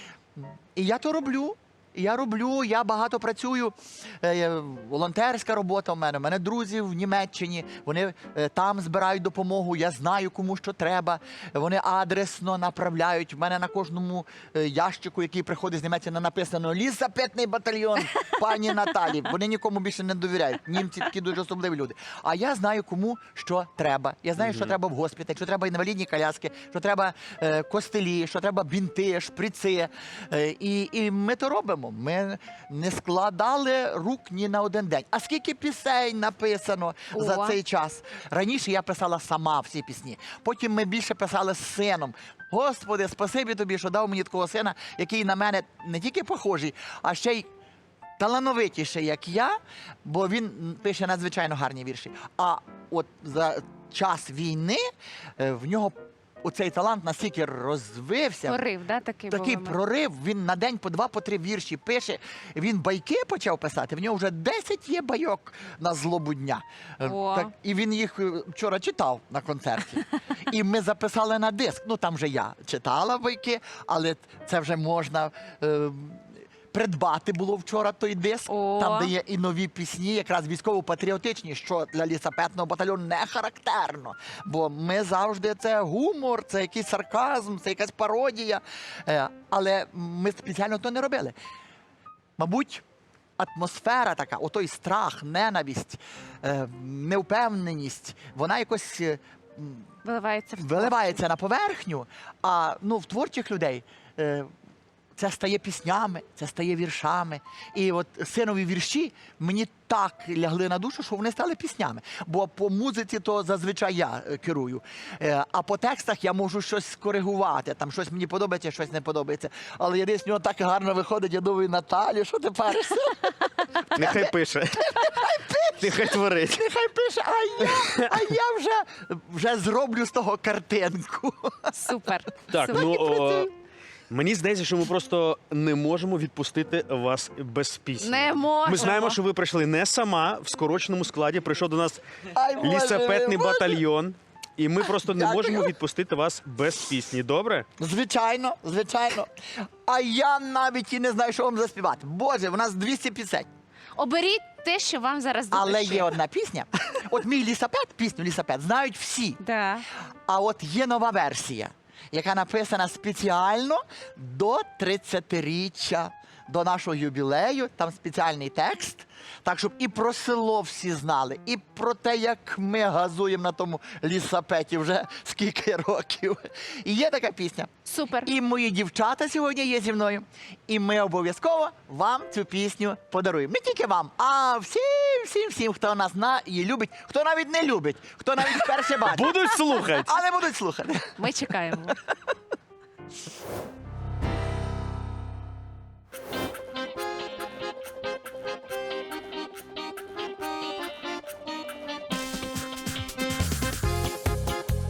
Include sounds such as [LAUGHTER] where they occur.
І я то роблю. Я роблю, я багато працюю. Е, волонтерська робота в мене. У мене друзі в Німеччині. Вони е, там збирають допомогу. Я знаю, кому що треба. Вони адресно направляють. У мене на кожному е, ящику, який приходить з Німеччини, написано лісапетний батальйон пані Наталі. Вони нікому більше не довіряють. Німці такі дуже особливі люди. А я знаю, кому що треба. Я знаю, що треба в госпіталь, що треба інвалідні коляски, що треба костелі, що треба бінти, шприци. І, і ми то робимо. Ми не складали рук ні на один день. А скільки пісень написано О. за цей час? Раніше я писала сама всі пісні. Потім ми більше писали з сином. Господи, спасибі тобі, що дав мені такого сина, який на мене не тільки похожий, а ще й талановитіший, як я, бо він пише надзвичайно гарні вірші. А от за час війни е, в нього оцей талант настільки розвився. Порив, да, такий, Такий був у мене. прорив, він на день по два, по три вірші пише. Він байки почав писати. В нього вже 10 є байок на злобу дня. Е, О. Так, і він їх е, вчора читав на концерті. [LAUGHS] І ми записали на диск. Ну там вже я читала байки, але це вже можна. Е, Придбати було вчора той диск, О. там де є і нові пісні, якраз військово-патріотичні, що для лісапетного батальйону не характерно. Бо ми завжди це гумор, це якийсь сарказм, це якась пародія. Е, Але ми спеціально то не робили. Мабуть, атмосфера така, отой страх, ненависть, е, невпевненість, вона якось е, Виливається виливається на поверхню, а ну, в творчих людей. Це стає піснями, це стає віршами. І от синові вірші мені так лягли на душу, що вони стали піснями. Бо по музиці то зазвичай я е, керую. Е, А по текстах я можу щось скоригувати. Там щось мені подобається, щось не подобається. Але я десь в нього так гарно виходить, я думаю, Наталі, що ти паришся? Нехай пише. Нехай творить. Нехай пише, а я, а я вже, вже зроблю з того картинку. Супер. Так, Супер. ну о. Мені здається, що ми просто не можемо відпустити вас без пісні. Не можемо. Ми знаємо, що ви прийшли не сама в скороченому складі. Прийшов до нас Ай, Боже, лісапетний Боже. батальйон. І ми просто не Дякую. можемо відпустити вас без пісні. Добре? Звичайно, звичайно. А я навіть і не знаю, що вам заспівати. Боже, у нас 200 пісень. Оберіть те, що вам зараз до Але душі. є одна пісня. От мій лісапет, пісню лісапет, знають всі. Да. А от є нова версія, яка написана спеціально до 30-річчя, до нашого юбілею. Там спеціальний текст. Так, щоб і про село всі знали, і про те, як ми газуємо на тому лісапеті вже [LAUGHS] скільки років. І є така пісня. Супер. І мої дівчата сьогодні є зі мною. І ми обов'язково вам цю пісню подаруємо. Не тільки вам, а всім, всім, всім, хто нас знає і любить, хто навіть не любить, хто навіть вперше бачить. Будуть слухати. Але будуть слухати. Ми чекаємо. [LAUGHS] У